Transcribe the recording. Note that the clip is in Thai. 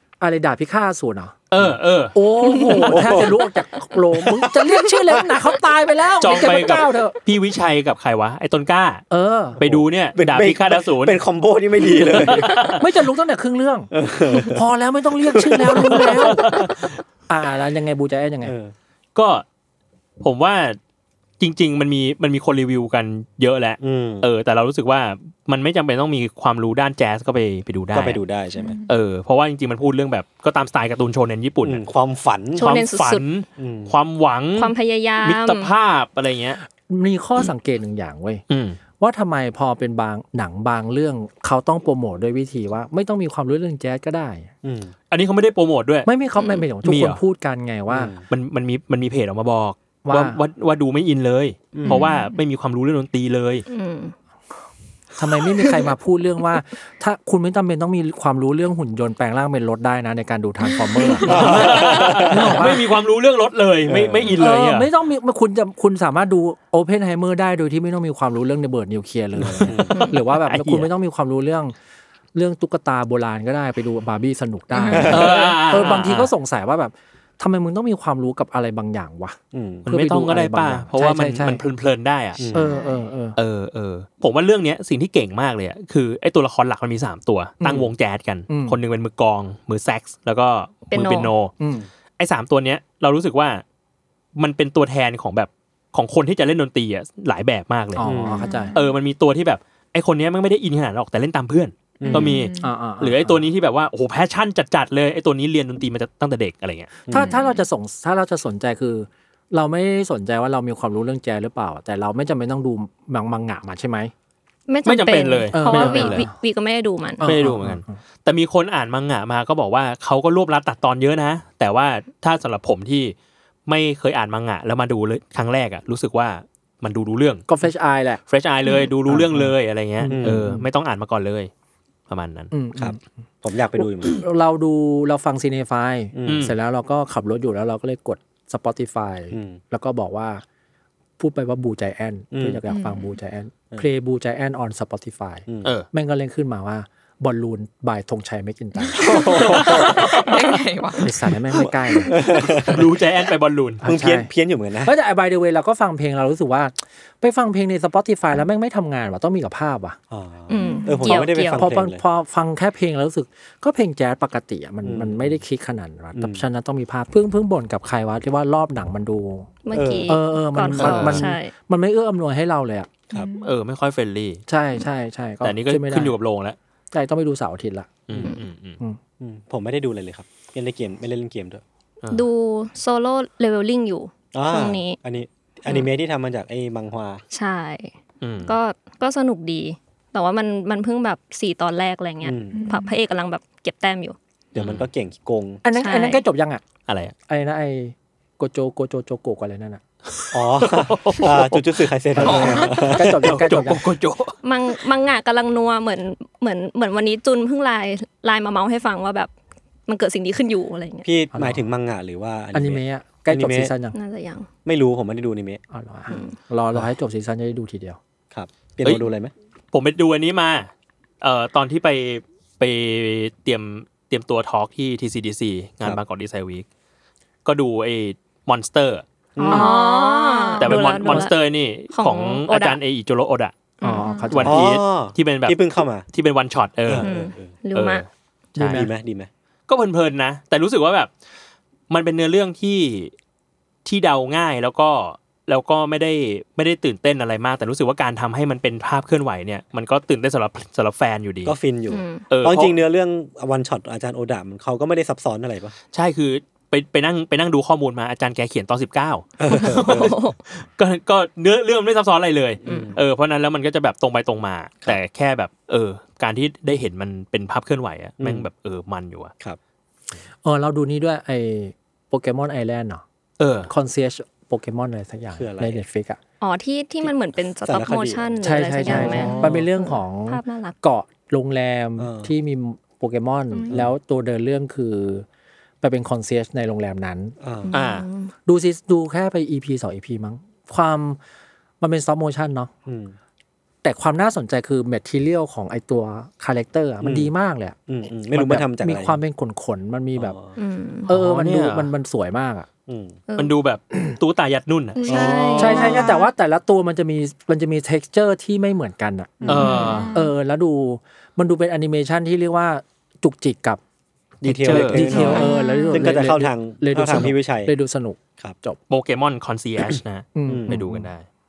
อะไรด่าพิฆาตอสูนเหรอ เออเออ โอ้โหแทบจะลุกออกจากโรงมึงจะเรียกชื่อเลยนะเขาตายไปแล้ว จองไป ม่ กับเจ้าเก้าเถอะ พี่วิชัยกับใครวะไอ้ต้นกล้า เออ ไปดูเนี่ย เป็น ดาบพิฆาตอสูร เป็นคอมโบที่ไม่ดีเลย ไม่จะลุกตั้งแต่ครึ่งเรื่อง พอแล้วไม่ต้องเรียกชื่อแล้วรู้แล้ว อ่าแล้วยังไงบูจะแอนยังไง เออ ก็ ผมว่าจริง ๆ มันมีมันมีคนรีวิวกันเยอะแหละ อืม เออ แต่เรารู้สึกว่ามันไม่จำเป็นต้องมีความรู้ด้านแจ๊สก็ไปไปดูได้ ก็ไปดูได้ใช่ไหม เออเพราะว่าจริงๆมันพูดเรื่องแบบก็ตามสไตล์การ์ตูนโชเนนญี่ปุ่น อืม น่ะ ความฝัน โช ความ เนน ฝั สุด น อืม ความหวัง ๆ ความพยายาม มิตรภาพอะไรเงี้ย มีข้อสังเกตหนึ่งอย่างเว้ย อืม ว่าทำไมพอเป็นบางหนังบางเรื่องเขาต้องโปรโมทด้วยวิธีว่า ไม่ต้องมีความรู้เรื่องแจ๊สก็ได้ อืม อันนี้เขาไม่ได้โปรโมทด้วย ไม่ไม่เขาไม่ไม่ของทุก มี ค เหร น อ พูดกันไงว่า มันมันมีมันมีเพจออกมาบอก ว่า ว่าว่าว่าดูไม่อินเลย เพราะว่าไม่มีความรู้เรื่องดนตรีเลย อืม ทำไมไม่มีใครมาพูดเรื่องว่า ถ้าคุณไม่จำเป็นต้องมีความรู้เรื่องหุ่นยนต์แปลงร่างเป็นรถได้นะ ในการดูทางฟอร์เมอร์ ไม่มีความรู้เรื่องรถเลย ไม่ไม่อินเลยอ่ะ ไม่ต้องมีคุณจะคุณสามารถดูโอเพนไฮเมอร์ได้โดยที่ไม่ต้องมีความรู้เรื่องระเบิดนิวเคลียร์เลยหรือว่าแบบคุณไม่ต้องมีความรู้เรื่องเรื่องตุ๊กตาโบราณก็ได้ไปดูบาร์บี้สนุกได้ เออ เออบางทีก็สงสัยว่าแบบทำไมมึงต้องมีความรู้กับอะไรบางอย่างวะ อืม มันไม่ต้องก็ได้ป่ะ เพราะว่ามัน ใช่ใช่ มันเพลินๆได้อ่ะ เออเออเออ เออเออผมว่าเรื่องเนี้ยสิ่งที่เก่งมากเลยอ่ะคือไอ้ตัวละครหลักมันมี 3 ตัว ตั้งวงแจ๊สกัน คนหนึงเป็นมือกลอง มือแซกซ์แล้วก็มือ เปี เปี ย ย โน โน อืม ไอ้สามตัวเนี้ยเรารู้สึกว่ามันเป็นตัวแทนของแบบของคนที่จะเล่นดนตรีอ่ะหลายแบบมากเลย อ๋อเข้าใจ เออ มันมีตัวที่แบบไอ้คนเนี้ยมันไม่ได้อินขนาดหรอกแต่เล่นตามเพื่อน ก็มี อ่า หรือไอ้ตัวนี้ที่แบบว่าโอ้โหแพชชั่นจัดๆเลยไอ้ตัวนี้เรียนดนตรีมาตั้งแต่เด็กอะไรเงี้ย ถ้าถ้าเราจะสงถ้าเราจะสนใจคือ เราไม่สนใจว่าเรามีความรู้เรื่องแจหรือเปล่า แต่เราไม่จำเป็นต้องดูมังมังงะมาใช่ไหม ไม่จำเป็นเลย เออ เพราะว่า ไม่ วี จำเป็นเลย วีวีก็ไม่ได้ดูมัน ไม่ได้ดูเหมือนกัน แต่มีคนอ่านมังงะมาก็บอกว่าเขาก็รวบรัดตัดตอนเยอะนะ แต่ว่าถ้าสำหรับผมที่ไม่เคยอ่านมังงะ แล้วมาดูเลยครั้งแรกอะรู้สึกว่ามันดูรู้เรื่อง ก็เฟชไอแหละ fresh eye เลยดูรู้เรื่องเลยอะไรเงี้ย อืม เออไม่ต้องอ่านมาก่อนเลย ประมาณนั้น อืม ครับ ผมอยากไปดูอยู่เหมือนกัน เราดูเราฟังซีเนฟาย อืม เสร็จแล้วเราก็ขับรถอยู่แล้วเราก็เลยกด Spotify อืม แล้วก็บอกว่า พูดไปว่าบูใจแอน อืม เพื่ออยากอยากฟังบูใจแอนเพลงบูใจแอนออนสปอติฟาย เออ แม่งก็เล่นขึ้นมาว่าบอลลูนบายธงชัยไม่กิน ตัง ได้ไงวะ ไอสารแม่งไม่ใกล้เลย รู้ใจแอนไปบอลลูน มึงเพี้ยนเพี้ยนอยู่เหมือนกันนะ เฮ้ยแต่บายเดเวเราก็ฟังเพลงเรารู้สึกว่า ไปฟังเพลงใน Spotify แล้วแม่งไม่ทำงานว่ะต้องมีกับภาพว่ะ อ๋ออ อืม เออผม เกี่ยว ไม่ได้ไป เกี่ยว ฟัง พอฟัง เพลเลย พอฟังแค่เพลงแล้วรู้สึก ก็เพลงแจ๊สปกติอะมัน อืม มันไม่ได้คลิกขนาดนั้นว่ะแต่ อืม ฉะนั้นต้องมีภาพเพิ่งเพิ่งบ่นกับใครวะที่ว่ารอบหนังมันดู เมื่อกี้ เออเออมั ก่อนมันนเข้า มัน ใช่ มันไม่เอื้ออำนวยให้เราเลยอ่ะ เออไม่ค่อยเฟรนลี่ ใช่ใช่ใช่ แต่อันนี้ก็ ไม่ได้ ขึ้นอยู่กับโรงแล้ว ใช่ต้องไปดูเสาร์อาทิตย์ละ อืมอืมอืม อืมผมไม่ได้ดูอะไรเลยครับเล่นแต่เกมไม่ได้เล่นเกมด้วย ดูโซโล่เลเวลลิ่งอยู่ อ่า ช่วงนี้ อันนี้อนิเมะที่ทำมาจากไอ้มังฮวา ใช่ อืม ก็ก็สนุกดี แต่ว่ามันมันเพิ่งแบบสี่ตอนแรกอะไรเงี้ย อืม พระพระเอกกำลังแบบเก็บแต้มอยู่ เดี๋ยวมันก็เก่งขี้โกง อันนั้น ใช่ อันนั้นใกล้จบยังอ่ะ อะไรอะ ไอ้นะไอโกโจโกโจโจโกะอะไร นั่นอ่ะ อ๋ออ่าจุดจุดสื่อไคเซน ใกล้จบยังใกล้จบยัง โกโจ มังมังงะกำลังนัวเหมือนเหมือนเหมือนวันนี้จุนเพิ่งไลน์ไลน์มาเมาส์ให้ฟังว่าแบบมันเกิดสิ่งนี้ขึ้นอยู่อะไรเงี้ย พี่หมายถึงมังงะหรือว่า อ อ นิ นิ เมะ เมะ อะใกล้จบ อนิเมะ ซีซั่นยัง น่าจะยัง ไม่รู้ผมไม่ได้ดูอนิเมะ อ๋อเหรออ่ะรอรอให้จบซีซั่นจะได้ดูทีเดียว ครับเปลี่ยนมาดูอะไรไหม ผมไปดูอันนี้มาเอ่อตอนที่ไปไปเตรียมเตรียมตัวทอล์กที่ TCDC งานบางกอกดีไซน์วีคก็ดูไอ้มอนสเตอร์ อ๋อ แต่เป็น ดูละ มอนสเตอร์นี่ ของ ของ โอดะ อาจารย์เออิโจโรโอดะ อ๋อเขา วัน จะ พีช อ๋อ ที่เป็นแบบ ที่เพิ่งเข้ามา ที่เป็นวันช็อตเออ เออเออ หรือ เออ มา ใช่ ดีไหมดีไหม ก็เพลินๆนะ แต่รู้สึกว่าแบบ มันเป็นเนื้อเรื่องที่ที่เดาง่ายแล้วก็ แล้วก็ไม่ได้ไม่ได้ตื่นเต้นอะไรมาก แต่รู้สึกว่าการทำให้มันเป็นภาพเคลื่อนไหวเนี่ยมันก็ตื่นเต้นสำหรับสำหรับแฟนอยู่ดี ก็ฟินอยู่ อืม เออ เพราะจริงๆ เพราะ เนื้อเรื่องวันช็อตอาจารย์โอดามันเขาก็ไม่ได้ซับซ้อนอะไรปะ ใช่คือไปไปนั่งไปนั่งดูข้อมูลมาอาจารย์แกเขียนตอนสิบเก้า ก็ก็เนื้อเรื่องไม่ซับซ้อนอะไรเลย เออเพราะนั้นแล้วมันก็จะแบบตรงไปตรงมา แต่แค่แบบเออ การที่ได้เห็นมันเป็นภาพเคลื่อนไหวอะแม่งแบบเออมันอยู่อะ เออเราดูนี่ด้วยไอโปเกมอนไอแลนด์เนาะ เออ คอนเซียชโปเกมอนอะไรสักอย่าง คืออะไร ในเน็ตฟลิกอ่ะ อ๋อที่ที่มันเหมือนเป็นสต็อปโมชั่นหรือ ใช่ อะไร ใช่ สักอ ใช่ ย่างไหม ใช่มันเป็นเรื่องของ ภาพน่ารัก เกาะโรงแรม เออ ที่มีโปเกมอน แล้วตัวเดินเรื่องคือไปเป็นคอนเซียชในโรงแรมนั้น อ่า อ่า ดูซิดูแค่ไป EP สอง EP มั้ง ความมันเป็นซอฟโมชั่นเนาะ อืม แต่ความน่าสนใจคือแมทเทียลของไอตัวคาแรคเตอร์มัน อืม ดีมากเลยอะ อืมอืมไม่รู้มันทำจากอะไร มีความเป็นขนขนๆมันมีแบบ อืม เออ มันดู เนี่ย มันมันสวยมากอ่ะ อืม มันดูแบบ ตู้ตายัดนุ่นอะ ใช่ ใช่ใช่ใช่แต่ว่าแต่ละตัวมันจะมีมันจะมี t e x t อร์ที่ไม่เหมือนกันอ่ะ เออ เออ แล้วดูมันดูเป็นแอนิเมชันที่เรียกว่าจุกจิกกับ ดีเทล Picture เล็ก ดี ๆ เทล น้อย เออแล้วดู ๆซึ่งก็จะเข้าทาง เลยดู เข้า ส ทาง นุ พี่ ก วิชัย เลยดูสนุก ครับ จบ โปเกมอนคอนเซียชนะ อืม ไปดูกันได้